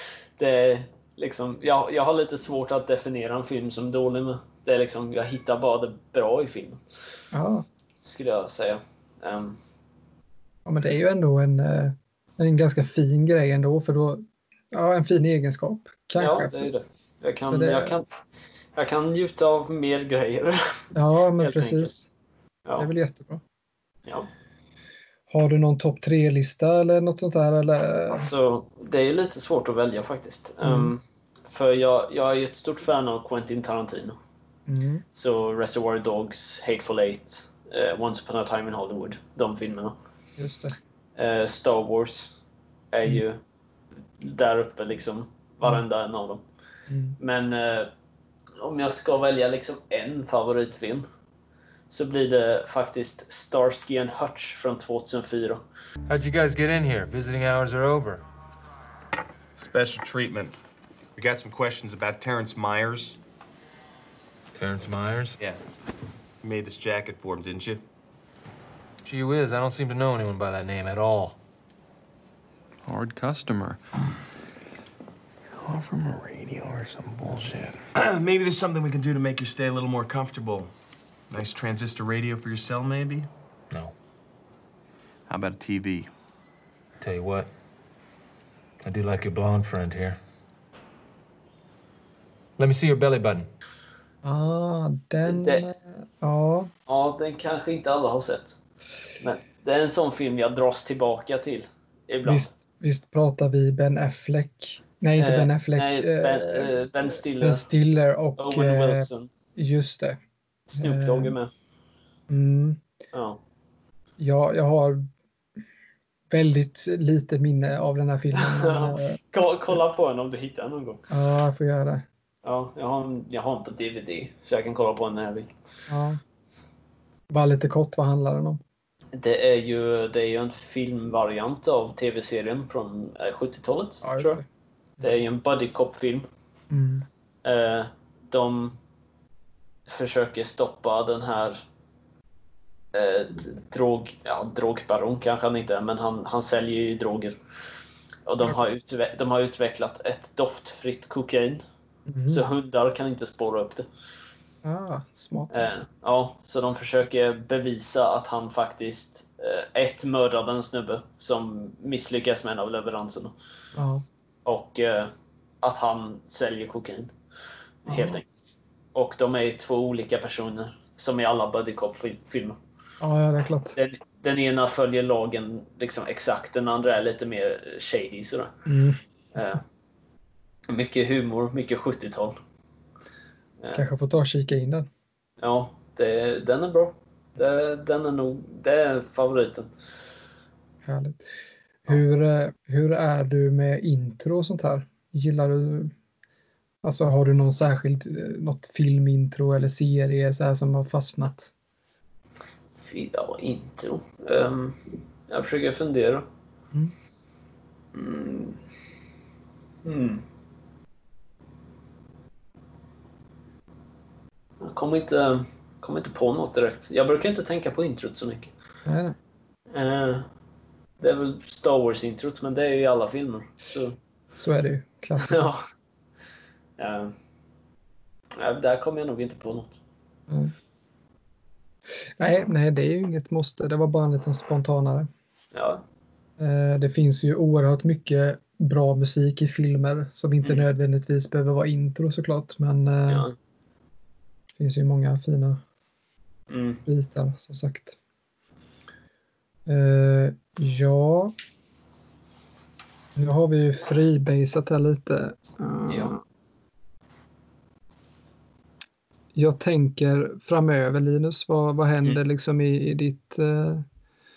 Det är liksom, jag, jag har lite svårt att definiera en film som dålig med. Det är liksom, jag hittar bara det bra i filmen, Ja, skulle jag säga. Ehm, ja men det är ju ändå en, eh, en ganska fin grej ändå för då, ja en fin egenskap kanske. ja, det är det. För Jag kan, det- Jag, kan, jag kan njuta av mer grejer. Ja, men Helt precis. Det är Ja, väl jättebra. ja. Har du någon topp tre-lista eller något sånt där? Eller? Alltså, det är ju lite svårt att välja faktiskt. Ehm, Mm. för jag, jag är ju ett stort fan av Quentin Tarantino. Mm. Så Reservoir Dogs, Hateful Eight, eh, Once upon a time in Hollywood, de filmerna. Just det. Eh, Star Wars är Mm. ju där uppe liksom, varenda en av dem. Mm. Men eh, om jag ska välja liksom en favoritfilm så blir det faktiskt Starsky and Hutch från 2004. How'd you guys get in here? Visiting hours are over. Special treatment. We got some questions about Terrence Myers. Terrence Myers? Yeah. You made this jacket for him, didn't you? Gee whiz, I don't seem to know anyone by that name at all. Hard customer. Call from a radio or some bullshit. Maybe there's something we can do to make your stay a little more comfortable. Nice transistor radio for your cell, maybe? No. How about a TV? Tell you what, I do like your blonde friend here. Let me see your belly button. Ah, den... Det- Ja, Ja, den kanske inte alla har sett. Men det är en sån film jag dras tillbaka till ibland. visst, visst pratar vi Ben Affleck. Nej, inte Eh, Ben Affleck. Nej, eh, ben, eh, ben Stiller. ben Stiller och... Owen eh, Wilson. Just det. Snoop Dogg är eh, med. Mm. Ja. Ja, jag har väldigt lite minne av den här filmen. men, eh, Ko- Kolla på den om du hittar den någon gång. Ja, jag får göra det. Ja, jag har, en- jag har den på DVD, så jag kan kolla på den när jag vill. Ja. Bara lite kort, vad handlar den om? Det är ju, det är ju en filmvariant av tv-serien från eh, 70-talet. Ja, tror just jag. Det är ju en buddy cop-film. det. Mm. Eh, de försöker stoppa den här eh, drog, ja, drogbaron kanske han inte är, men han, han säljer ju droger. Och de har, utve- de har utvecklat ett doftfritt kokain. Mm. Så hundar kan inte spåra upp det. Ah, smart. Eh, ja, så de försöker bevisa att han faktiskt eh, ett mördade en snubbe som misslyckas med en av leveranserna. Ja. Och eh, att han säljer kokain. Helt Ja. enkelt. Och de är ju två olika personer. Som i alla buddy cop-filmer. ja, ja, det är klart. Den, den ena följer lagen liksom exakt, den andra är lite mer shady sådär. Mm. Eh, mycket humor, mycket 70-tal. Kanske får ta och kika in den. Ja, det, den är bra. Det, den är nog, det är favoriten. Härligt. Hur, eh, hur är du med intro och sånt här? Gillar du, alltså har du någon särskild, eh, något filmintro eller serie så här som har fastnat? Fy, ja, intro. Um, jag försöker fundera. Mm. Mm. Mm. Jag kommer inte, kommer inte på något direkt. Jag brukar inte tänka på introt så mycket. Nej, nej. Eh, det är väl Star Wars-introt, men det är ju i alla filmer. Så, Så är det ju. Klassiker. ja. Eh, ja, där kommer jag nog inte på något. Mm. Nej, nej, det är ju inget måste. Det var bara en liten spontanare. Ja, Eh, Det finns ju oerhört mycket bra musik i filmer som inte Mm. nödvändigtvis behöver vara intro såklart. Men eh, ja. det finns ju många fina Mm. bitar som sagt. Eh, ja. Nu har vi ju freebaseat här lite. Eh, Ja. Jag tänker framöver Linus, vad, vad händer Mm. liksom i, i ditt eh,